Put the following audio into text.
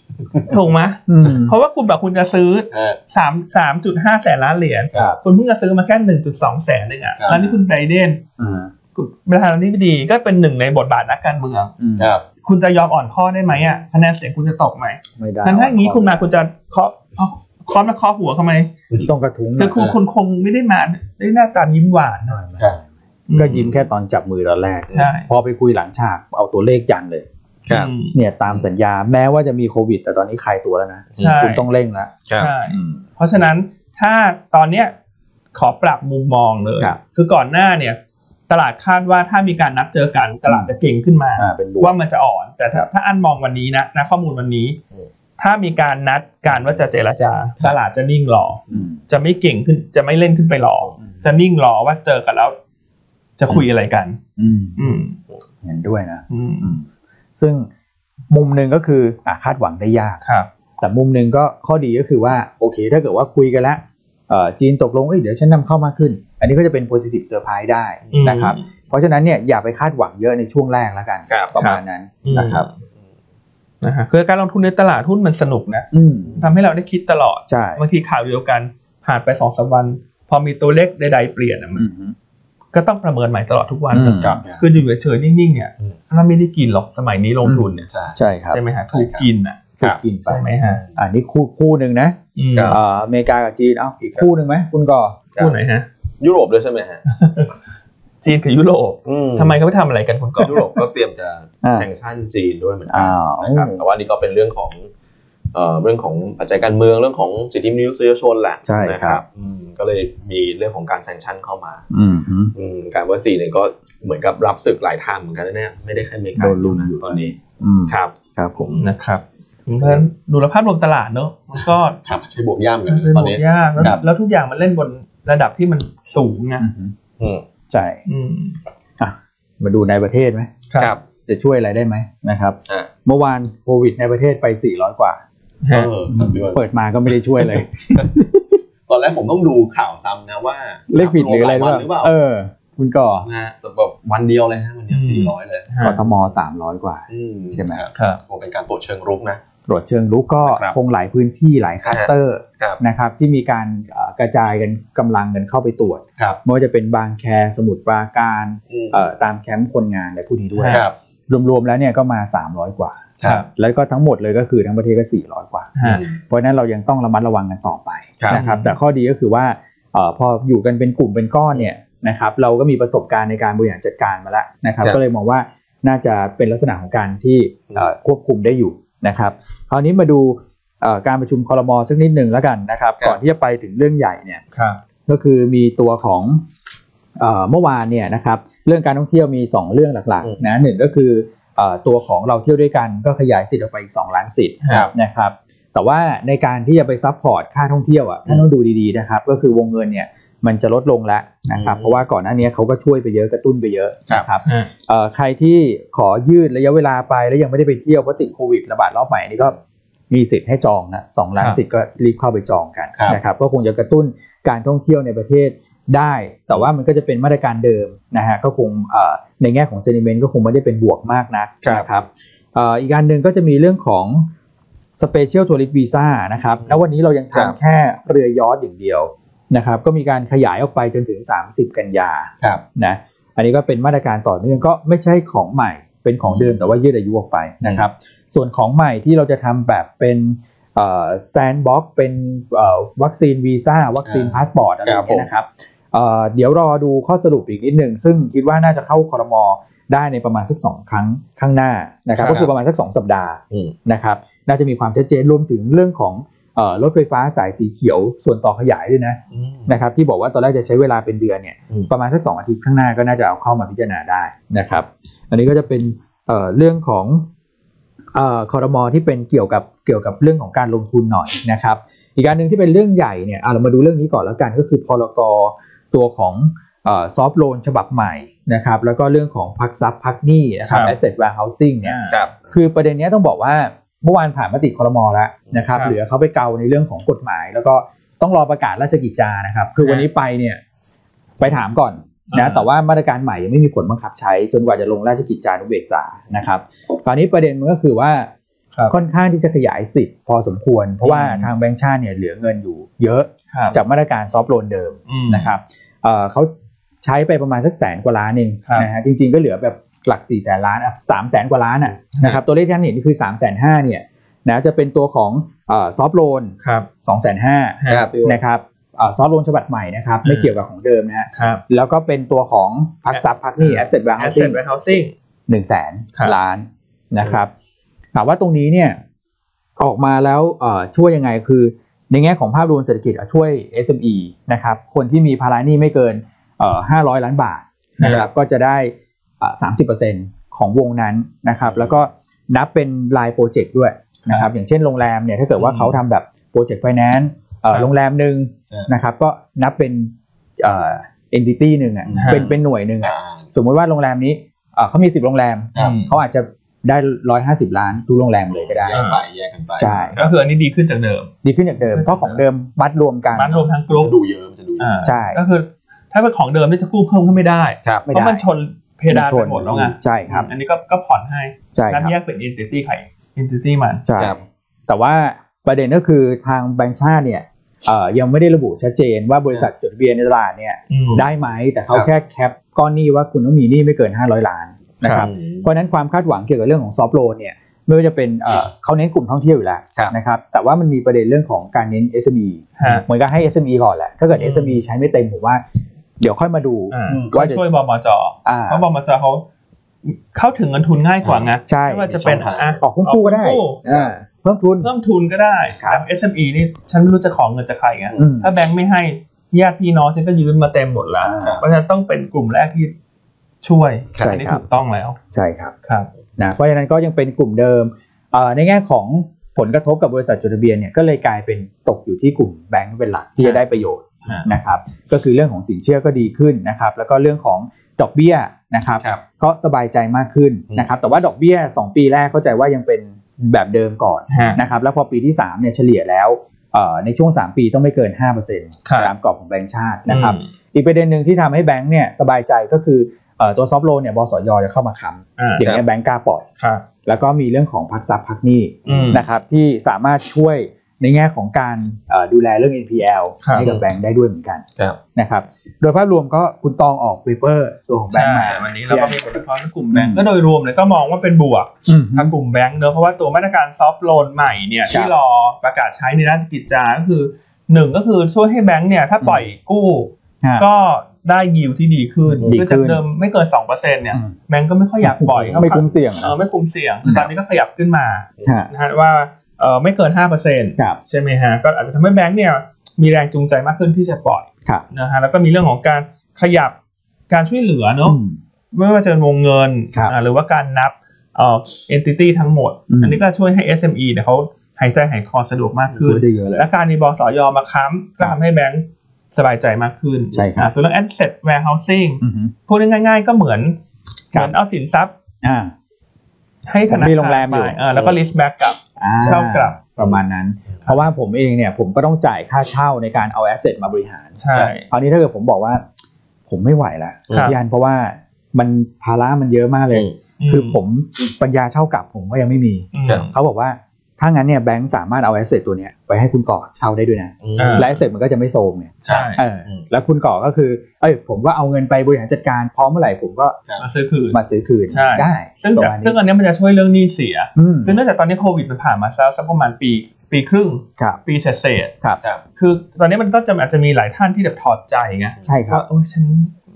ถูกไหม อืม เพราะว่าคุณแบบคุณจะซื้อ เออ สามสามจุดห้าแสนล้านเหรียญ ครับ คุณเพิ่งจะซื้อมาแค่หนึ่งจุดสองแสนเองอ่ะ ครับ แล้วนี่คุณไบเดน อืม คุณประธานาธิบดีก็เป็นหนึ่งในบทบาทนักการเมือง อืม ครับ คุณจะยอมอ่อนข้อได้ไหมอ่ะคะแนนเสียงคุณจะตกไหม ไม่ได้ งั้นถ้าอย่างนี้คุณมาคุณจะเคาะเคาะเคาะมาเคาะหัวเขาไหม ต้องกระทุ้ง คือคุณคุณคงไม่ได้มาได้หน้าตายิ้มหวาน หน่อนะย ครับ อื ก็ยิ้มแค่ตอนจับมือตอนแรก ใช่ พอไปคุยหลังฉากเอาตัวเลขยันเลย ครับ อืม เนี่ยตามสัญญาแม้ว่าจะมีโควิด แต่ตอนนี้คลายตัวแล้วนะ ใช่ คุณต้องเร่งแล้ว ครับ ใช่ อืม เพราะฉะนั้นถ้าตอนเนี้ยขอปรับมุมมองเลย ครับ อก่อนหน้าเนี่ยตลาดคาดว่าถ้ามีการนัดเจอกัน ตลาดจะเก่งขึ้นมา อ่าเป็นบวก ว่ามันจะอ่อน แต่ถ้า ครับ ถ้าอันมองวันนี้นะนะข้อมูลวันนี้ อืม ถ้ามีการนัดการว่าจะเจรจา ครับ ตลาดจะนิ่งรอ อืม จะไม่เก่งขึ้น จะไม่เล่นขึ้นไปรออ ม จะนิ่งรอว่าเจอกันแล้ว จะคุยอะไรกัน อืม อืม เห็นด้วยนะ อืม อืมซึ่งมุมหนึ่งก็คืออ่ะคาดหวังได้ยาก ครับ แต่มุมหนึ่งก็ข้อดีก็คือว่าโอเค ถ้าเกิดว่าคุยกันแล้วเอ่อจีนตกลงเอ้ยเดี๋ยวฉันนำเข้ามากขึ้น อันนี้ก็จะเป็น positive surprise ได้นะครับ เพราะฉะนั้นเนี่ยอย่าไปคาดหวังเยอะในช่วงแรกแล้วกัน ครับ ประมาณนั้น อืม นะครับ นะฮะคือการลงทุนในตลาดหุ้นมันสนุกนะ อืม ทำให้เราได้คิดตลอด ใช่ บางทีข่าวเดียวกันผ่านไปสองสามวัน พอมีตัวเลขใดๆเปลี่ยนอะมัน อืม ก็ต้องประเมินใหม่ตลอดทุกวัน อืม ครับ คืออยู่เฉยๆนิ่งๆเนี่ย อืม เราไม่ได้กินหรอกสมัยนี้ลงทุนเนี่ย ใช่ ใช่ครับ ใช่ไหมฮะ ใช่ครับ ถูกกินอ่ะ ครับ กินไป ใช่ไหมฮะ อันนี้คู่คู่หนึ่งนะ อืม ครับ เอ่ออเมริกากับจีนเอ้าอีกคู่หนึ่งไหมคุณก่อ พูดหน่อยฮะ ยุโรปด้วยใช่ไหมฮะ จีนกับยุโรป อื ทำไมเขาไม่ทำอะไรกันคุณก่อน ยุโรปก็เตรียมจะแซงชั่นจีนด้วยเหมือนกัน อ้าว นะครับแต่ว่านี่ก็เป็นเรื่องของเอ่อเรื่องของปัจจัยการเมืองเรื่องของสิทธิมนุษยชนแหละ ใช่ นะ ค ค รั รั บบ อืมก็เลยมีเรื่องของการแซงชั่นเข้ามา อืมฮึ อืมการว่าจีนเนี่ยก็เหมือนกับรับศึกหลายทางเหมือนกันนะเนี่ยไม่ได้แค่อเมริกา โดนลุมอยู่ ตอนนี้ อืม ครับ ครับผม นะครับเพราะฉะนั้นดูแลวภาพรวมตลาดเนอะมันก็ ครับใช้บวกย่ามกัน มันจะ ต บ อน วก นี้ ยากแล้ว ครับ แล้วทุกอย่างมันเล่นบนระดับที่มันสูงไง อืมฮึ อืม ใช่ อืม อ่ะมาดูในประเทศไหม ครับ จะช่วยอะไรได้ไหมนะครับ อ่ะ เมื่อวานโควิดในประเทศไป 400 กว่า เอ ฮะ อครับพี่บอล เปิดมาก็ไม่ได้ช่วยเลย ตอนแรกผมต้องดูข่าวซ้ำนะว่า เลขผิดหรืออะไร วมหรือเปล่า เออ คุณก่อ นะฮะแต่แบบวันเดียวเลยฮะวันเดียวสี่ร้อยเลย กทม 300 กว่า อืม ใช่ไหม ครับ ครับ คงเป็นการตรวจเชิงรุกนะ ตรวจเชิงรุกก็ ครับ คงหลายพื้นที่หลายคลัสเตอร์ ครับ นะครับ ที่มีการเอ่อกระจายกันกำลังกันเข้าไปตรวจ ครับ ไม่ว่าจะเป็นบางแคสมุทรปราการ อืม เอ่อตามแคมป์คนงานและผู้นี้ด้วย ครับ รวมๆแล้วเนี่ยก็มา 300 กว่า ครับ แล้วก็ทั้งหมดเลยก็คือทั้งประเทศก็ 400 กว่า ฮะ เพราะฉะนั้นเรายังต้องระมัดระวังกันต่อไป ครับ นะครับ อืม แต่ข้อดีก็คือว่าเออพออยู่กันเป็นกลุ่มเป็นก้อนเนี่ยนะครับเราก็มีประสบการณ์ในการบริหารจัดการมาแล้วนะครับ ครับ ก็เลยมองว่าน่าจะเป็นลักษณะของการที่เอ่อควบคุมได้อยู่นะครับคราวนี้มาดูเอ่อการประชุมคอรมอสักนิดหนึ่งแล้วกันนะครับ ครับ ก่อนที่จะไปถึงเรื่องใหญ่เนี่ย ครับ ก็คือมีตัวของเอ่อเมื่อวานเนี่ยนะครับเรื่องการท่องเที่ยวมี 2 เรื่องหลักๆนะหนึ่งก็คือเอ่อตัวของเราเที่ยวด้วยกันก็ขยายสิทธิ์ออกไปอีก 2 ล้านสิทธิ ครับ นะครับแต่ว่าในการที่จะไปซัพพอร์ตค่าท่องเที่ยวอ่ะท่านต้องดูดีๆนะครับก็คือวงเงินเนี่ยมันจะลดลงแล้วนะครับ อืม เพราะว่าก่อนหน้านี้เขาก็ช่วยไปเยอะกระตุ้นไปเยอะ ครับ นะครับ ฮะ เอ่อใครที่ขอยืดระยะเวลาไปแล้วยังไม่ได้ไปเที่ยวเพราะติดโควิดระบาดรอบใหม่นี่ก็มีสิทธิ์ให้จองนะสองล้าน ครับ สิทธิ์ก็รีบเข้าไปจองกัน ครับ นะครับก็คงจะกระตุ้นการท่องเที่ยวในประเทศได้ แต่ว่ามันก็จะเป็นมาตรการเดิมนะฮะก็คงเอ่อในแง่ของเซนิเมนต์ก็คงไม่ได้เป็นบวกมากนักนะครับ เอ่ออีกการหนึ่งก็จะมีเรื่องของสเปเชียลทัวริสต์วีซ่านะครับณวันนี้เรายัง ครับ ทำแค่เรือยอทอย่างเดียวนะครับ ก็มีการขยายออกไปจนถึง 30 กันยา ครับ นะ อันนี้ก็เป็นมาตรการต่อเนื่องก็ไม่ใช่ของใหม่เป็นของเดิมแต่ว่ายืดอายุออกไปนะครับ ส่วนของใหม่ที่เราจะทำแบบเป็นแซนบ็อกเป็นเอ่อวัคซีนวีซ่าวัคซีนพาสปอร์ตอะไรอย่างเงี้ยนะครับเอ่อเดี๋ยวรอดูข้อสรุปอีกนิดหนึ่งซึ่งคิดว่าน่าจะเข้าคอรมอได้ในประมาณสักสองครั้งข้างหน้านะครับ ครับ ก็คือประมาณสักสองสัปดาห์ อืม นะครับน่าจะมีความชัดเจนรวมถึงเรื่องของเอ่อรถไฟฟ้าสายสีเขียวส่วนต่อขยายด้วยนะนะครับที่บอกว่าตอนแรกจะใช้เวลาเป็นเดือนเนี่ย อืม ประมาณสักสองอาทิตย์ข้างหน้าก็น่าจะเอาเข้ามาพิจารณาได้นะครับอันนี้ก็จะเป็นเอ่อเรื่องของ เอ่อคอรมอที่เป็นเกี่ยวกับเกี่ยวกับเรื่องของการลงทุนหน่อยนะครับ อีกการหนึ่งที่เป็นเรื่องใหญ่เนี่ยอ่ะเรามาดูเรื่องนี้ก่อนแล้วกันก็คือพลกรตัวของซอฟโลนฉบับใหม่นะครับแล้วก็เรื่องของพักซับพักหนี้นะครับ ครับ asset warehousing เนี่ย ครับ คือประเด็นเนี้ยต้องบอกว่า เมื่อวานผ่านมติคอรมอแล้วนะครับ ครับ เหลือเขาไปเกาในเรื่องของกฎหมาย แล้วก็ต้องรอประกาศราชกิจจานะครับ คือวันนี้ไปเนี่ยไปถามก่อนนะ อ่า แต่ว่ามาตรการใหม่ยังไม่มีผลบังคับใช้จนกว่าจะลงราชกิจจานุเบกษานะครับคราวนี้ประเด็นมันก็คือว่า ครับ ค่อนข้างที่จะขยายสิทธิ์พอสมควร เพราะว่า อืม ทางแบงก์ชาติเนี่ยเหลือเงินอยู่เยอะ ครับ จากมาตรการซอฟต์โลนเดิม อืม นะครับเอ่อเขาใช้ไปประมาณสักแสนกว่าล้านเอง ครับ นะฮะจริงๆก็เหลือแบบหลัก4ี่แสนล้านสามแสนกว่าล้านอ่ะนะครับตัวเลขที่ท่านเห็นนี่คือ3ามแสนห้าเนี่ยนะจะเป็นตัวของซอฟต์โลน ครับ สองแสนห้า ครับพี่โอ นะครับซอฟต์โลนฉบับใหม่นะครับไม่เกี่ยวกับของเดิมนะฮะ ครับ แล้วก็เป็นตัวของพักทรัพย์พักหนี้ asset asset warehousing warehousing หนึ่งแสน ครับ ล้านนะครับถามว่าตรงนี้เนี่ยออกมาแล้วเอ่อช่วยยังไงคือ ในแง่ของภาพรวมเศรษฐกิจอ่ะช่วย SME นะครับคนที่มีภาระหนี้ไม่เกินเอ่อ500 ล้านบาทนะครับก็จะได้อ่ะ30%ของวงนั้นนะครับแล้วก็นับเป็นรายโปรเจกต์ด้วยนะครับอย่างเช่นโรงแรมเนี่ยถ้าเกิดว่าเขาทำแบบโปรเจกต์ไฟแนนซ์ ครับ โรงแรมหนึ่ง เออ นะครับก็นับเป็นเอ่อ entity หนึ่งอ่ะ ฮะ เป็นเป็นหน่วยหนึ่งอ่ะ อ่า สมมุติว่าโรงแรมนี้เอ่อเขามีสิบโรงแรม ครับ เขาอาจจะได้ร้อยห้าสิบล้านทุกโรงแรมเลยก็ได้ แยกไปแยกกันไป ใช่ ก็คืออันนี้ดีขึ้นจากเดิม ดีขึ้นจากเดิม เพราะของเดิมมัดรวมกัน มันรวมทั้งก มั รุ๊ป นดูเยอะมันจะดูเย อ่า อะ ใช่ ก็คือ ถ้าเป็นของเดิมนี่จะกู้เพิ่มก็ไม่ได้ ครับ ไม่ได้เพราะมันชนเพดานไปหมดแล้วไง ใช่ครับ อันนี้ก็ก็ผ่อนให้ ใช่ค นั่นแย รับ กเป็น entity ใคร entity มัน ใช่ ครับ แต่ว่าประเด็นก็คือทางแบงก์ชาติเนี่ยเอ่อยังไม่ได้ระบุชัดเจนว่าบริษัทจดทะเบียนในตลาดเนี่ย อืม ได้ไหม แต่เขา ครับ แค่แคปก้อนหนี้ว่าคุณต้องมีหนี้ไม่เกิน 500 ล้านนะครับ อืม เพราะฉะนั้นความคาดหวังเกี่ยวกับเรื่องของซอฟต์โลนเนี่ยไม่ว่าจะเป็นเอ่อเขาเน้นกลุ่มท่องเที่ยวอยู่แล้ว ครับ นะครับแต่ว่ามันมีประเด็นเรื่องของการเน้น SME ฮะ เหมือนกับให้ SME ก่อนแหละ ถ้าเกิด อืม SME ใช้ไม่เต็มผมว่า เดี๋ยวค่อยมาดู อ่า ว่า ว่า จะ ช่วยบมจ อ่า เพราะบมจเขาเข้าถึงเงินทุนง่ายกว่าไง ใช่ ไม่ว่าจะเป็นอ่ะ ออกหุ้นกู้ก็ได้ ออหุ้น อ่าเพิ่มทุน เพิ่มทุนก็ได้ ครับ แต่ SME นี่ฉันไม่รู้จะขอเงินจากใครไง อืม ถ้าแบงค์ไม่ให้ญาติพี่น้องฉันก็ยืมมาเต็มหมดละ อ่า เพราะฉะนั้นต้องเป็นกลุ่มแรกที่ช่วย ใช่ครับ อันนี้ถูกต้องแล้ว ใช่ครับ ครับ นะเพราะฉะนั้นก็ยังเป็นกลุ่มเดิมเอ่อในแง่ของผลกระทบกับบริษัทจดทะเบียนเนี่ยก็เลยกลายเป็นตกอยู่ที่กลุ่มแบงก์เป็นหลักที่จะได้ประโยชน์ ฮะ นะครับก็คือเรื่องของสินเชื่อก็ดีขึ้นนะครับแล้วก็เรื่องของดอกเบี้ยนะครับ ครับ ก็สบายใจมากขึ้น อืม นะครับแต่ว่าดอกเบี้ย 2 ปีแรกเข้าใจว่ายังเป็นแบบเดิมก่อน ฮะ นะครับแล้วพอปีที่3เนี่ยเฉลี่ยแล้วเอ่อในช่วง 3 ปีต้องไม่เกิน 5% ครับ ตามกรอบของแบงก์ชาตินะครับอีกประเด็นหนึ่งที่ทำให้แบงก์เนี่ยสบายใจก็คือเอ่อตัวซอฟโลนเนี่ยบสยจะเข้ามาค้ อ่า ำอย่างนี้ยแบงก์กล้าปล่อย ครับ แล้วก็มีเรื่องของพักทรัพย์พักหนี้ อืม นะครับที่สามารถช่วยในแง่ของการเอ่อดูแลเรื่อง NPL ครับ ให้กับแบงก์ได้ด้วยเหมือนกัน ครับ นะครับโดยภาพรวมก็คุณตองออกเปเปอร์ตัวของแบ ใช่ งก์มา วันนี้เราก็มีผลวิเคราะห์ทั้งกลุ่มแบงก์ก็โดยรวมเลยก็มองว่าเป็นบวก อืม ทางกลุ่มแบงก์เนอะเพราะว่าตัวมาตรการซอฟท์โลนใหม่เนี่ย ครับ ที่รอประกาศใช้ในราชกิจจาก็คือหนึ่งก็คือช่วยให้แบงก์เนี่ยถ้าปล่อยกู้ ฮะ ก็ได้ยิวที่ดีขึ้น ดีขึ้น คือจากเดิมไม่เกิน2%เนี่ย อืม แบงก์ก็ไม่ค่อยอยากปล่อย ไม่คุ้มเสี่ยง เออไม่คุ้มเสี่ยงคือตอนนี้ก็ขยับขึ้นมา ฮะ นะฮะว่าเออไม่เกิน 5% ครับ ใช่ไหมฮะก็อาจจะทำให้แบงก์เนี่ยมีแรงจูงใจมากขึ้นที่จะปล่อย ครับ นะฮะแล้วก็มีเรื่องของการขยับการช่วยเหลือเนอะ อืม ไม่ว่าจะเป็นวงเงิน ครับ อ่าหรือว่าการนับเอ่อ entity ทั้งหมด อืม อันนี้ก็ช่วยให้ SME เนี่ยเขาหายใจหายคอสะดวกมากขึ้ ช่ น วยได้เยอะเลย และการมีบสยมาค้ำก็ทำให้แบงก์สบายใจมากขึ้น ใช่ครับ อ่าส่วนเรื่อง asset warehousing อือฮึ พูดง่ายๆ ก็เหมือน ครับเหมือนเอาสินทรัพย์ อ่า ให้ธนา ผมมี คาร โรงแรมอยู่ ไปอ่าแล้วก็ list back กลับ อ่ เช่ากลับ ประมาณนั้น เพราะว่าผมเองเนี่ยผมก็ต้องจ่ายค่าเช่าในการเอาแอสเซทมาบริหาร ใช่ คราวนี้ถ้าเกิดผมบอกว่า ผมไม่ไหวละ ครับ ยานเพราะว่ามันภาระมันเยอะมากเลย คือผมปัญญาเช่ากลับผมก็ยังไม่มี อืม ครับ เขาบอกว่าถ้างั้นเนี่ยแบงก์สามารถเอาแอสเซทตัวเนี้ยไปให้คุณก่อเช่าได้ด้วยนะ อืม อ่า และแอสเซทมันก็จะไม่โซมไง ใช่ เอออ ม แล้วคุณก่อก็คือเอ้ยผมก็เอาเงินไปบริหารจัดการพร้อมเมื่อไหร่ผมก็ มาซื้อคืน มาซื้อคืน ใช่ ได้ ซึ่ง ประ จาก มาณนี้ ซึ่งอันเนี้ยมันจะช่วยเรื่องหนี้เสีย อืม คือเนื่องจากตอนนี้โควิดมันผ่านมาแล้วสักประมาณปีปีครึ่ง ครับ ปีเศษๆ ครับ ครับ คือตอนนี้มันก็จะอาจจะมีหลายท่านที่แบบถอดใจไง ใช่ครับ ว่าโอ้ยฉัน